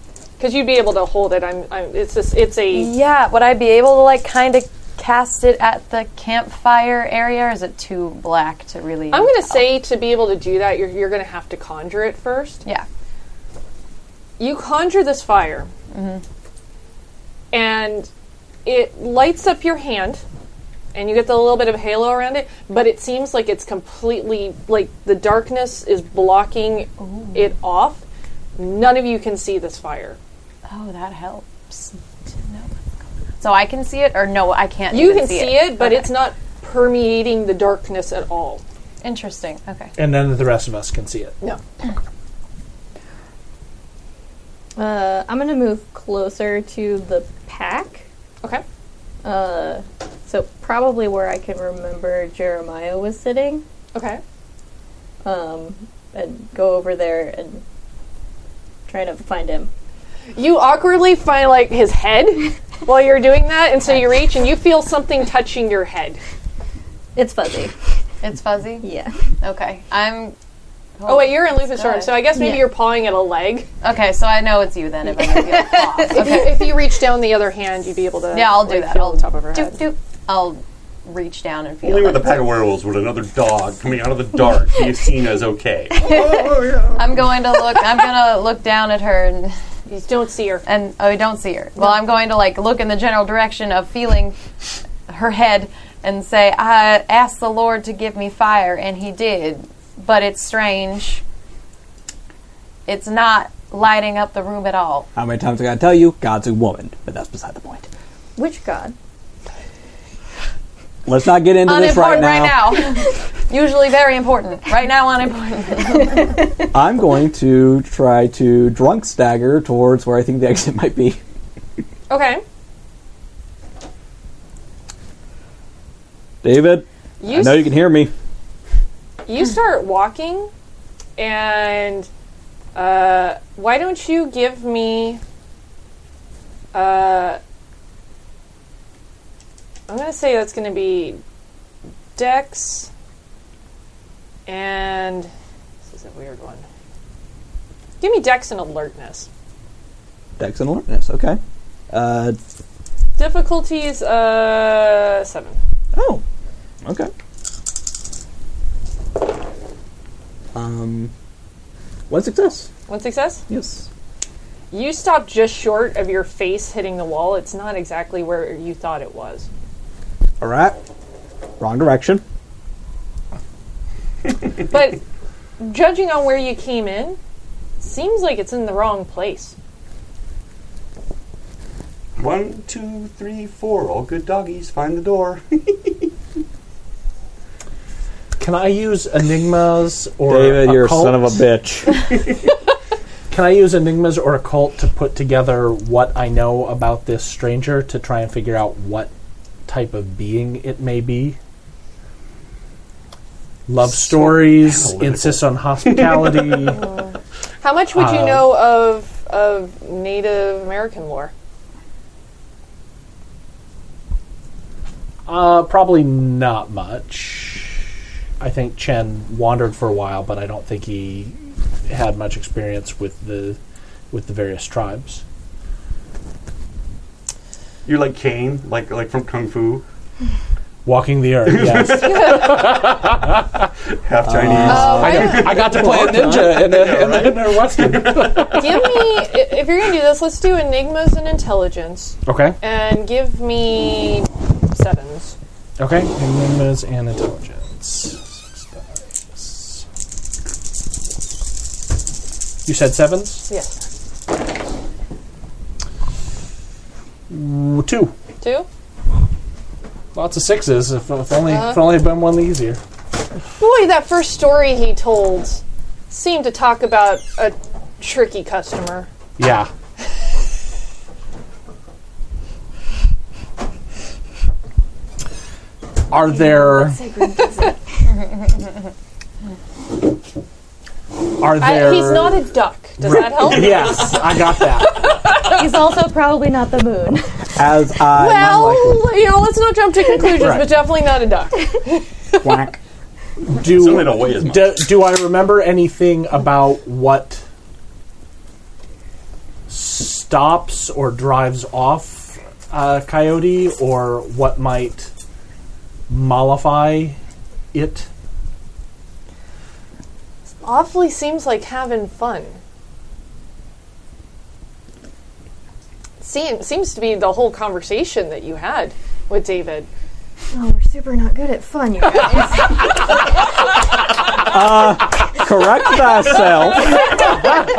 because you'd be able to hold it. I'm. I'm it's just. It's a. Yeah, would I be able to like kind of cast it at the campfire area? Or is it too black to really? I'm going to say to be able to do that, you're, you're going to have to conjure it first. Yeah. You conjure this fire, Mm-hmm. and it lights up your hand, and you get the little bit of halo around it. But it seems like it's completely like the darkness is blocking it off. None of you can see this fire. Oh, that helps. To know what's going on. So I can see it, or no, I can't. You even can see it, but Okay. it's not permeating the darkness at all. interesting. Okay. And none of the rest of us can see it. No. Uh, I'm gonna move closer to the pack. Okay. Uh, so probably where I can remember Jeremiah was sitting, Okay. um, and go over there and try to find him. You awkwardly find like his head while you're doing that, and so you reach and you feel something touching your head. It's fuzzy. It's fuzzy. Yeah. Okay. I'm. Oh wait, you're in Lupus Storm, so I guess maybe Yeah. you're pawing at a leg. Okay, so I know it's you then. If I'm gonna off. If, you, if you reach down the other hand, you'd be able to. Yeah, I'll do like, that. Feel I'll the top of her doop, head. doop. I'll reach down and feel. Only it. with a pack of werewolves would another dog coming out of the dark be seen as okay. I'm going to look. I'm gonna look down at her and You don't see her. and oh, I don't see her. Well, I'm going to like look in the general direction of feeling her head and say, "I asked the Lord to give me fire, and He did, but it's strange. It's not lighting up the room at all. How many times I gotta tell you? God's a woman, but that's beside the point. Which god? Let's not get into this right unimportant now. right now. Usually very important. Right now, unimportant. I'm going to try to drunk stagger towards where I think the exit might be. Okay. David, You I know you can hear me. you start walking, and uh, why don't you give me? Uh, I'm gonna say that's gonna be Dex, and this is a weird one. Give me Dex and alertness. Dex and alertness. Okay. Uh, Difficulties uh, seven. oh. Okay. Um, one success. One success. Yes. You stop just short of your face hitting the wall. It's not exactly where you thought it was. All right. Wrong direction. But judging on where you came in, seems like it's in the wrong place. One, two, three, four. All good doggies find the door. Can I use enigmas or David, you're occult? a son of a bitch. Can I use enigmas or occult to put together what I know about this stranger to try and figure out what type of being it may be? Love stories, analytical. insists on hospitality. How much would you Uh, know of of Native American lore? uh, probably not much. I think Chen wandered for a while, but I don't think he had much experience with the with the various tribes. You're like Kane, like like from Kung Fu. Walking the Earth. Yes. Uh, half Chinese. Uh, I, got, I got to play a ninja in a, in a, in a western. Give me, i- if you're gonna do this, let's do enigmas and intelligence, Okay. and give me sevens. Okay. Enigmas and intelligence. You said sevens? Yes, Ooh, Two. two. Lots of sixes. If, if only Uh-huh. if only had been one easier. Boy, that first story he told seemed to talk about a tricky customer. Yeah. Are there are there? I, he's not a duck. Does that help? yes, I got that. He's also probably not the moon. As I Well, you know, let's not jump to conclusions, Right. but definitely not a duck. quack. Certainly Do, don't weigh as much. do do I remember anything about what stops or drives off a coyote, or what might mollify it? Awfully seems like having fun. Seems seems to be the whole conversation that you had with David. Oh, we're super not good at fun, you guys. Correct thyself.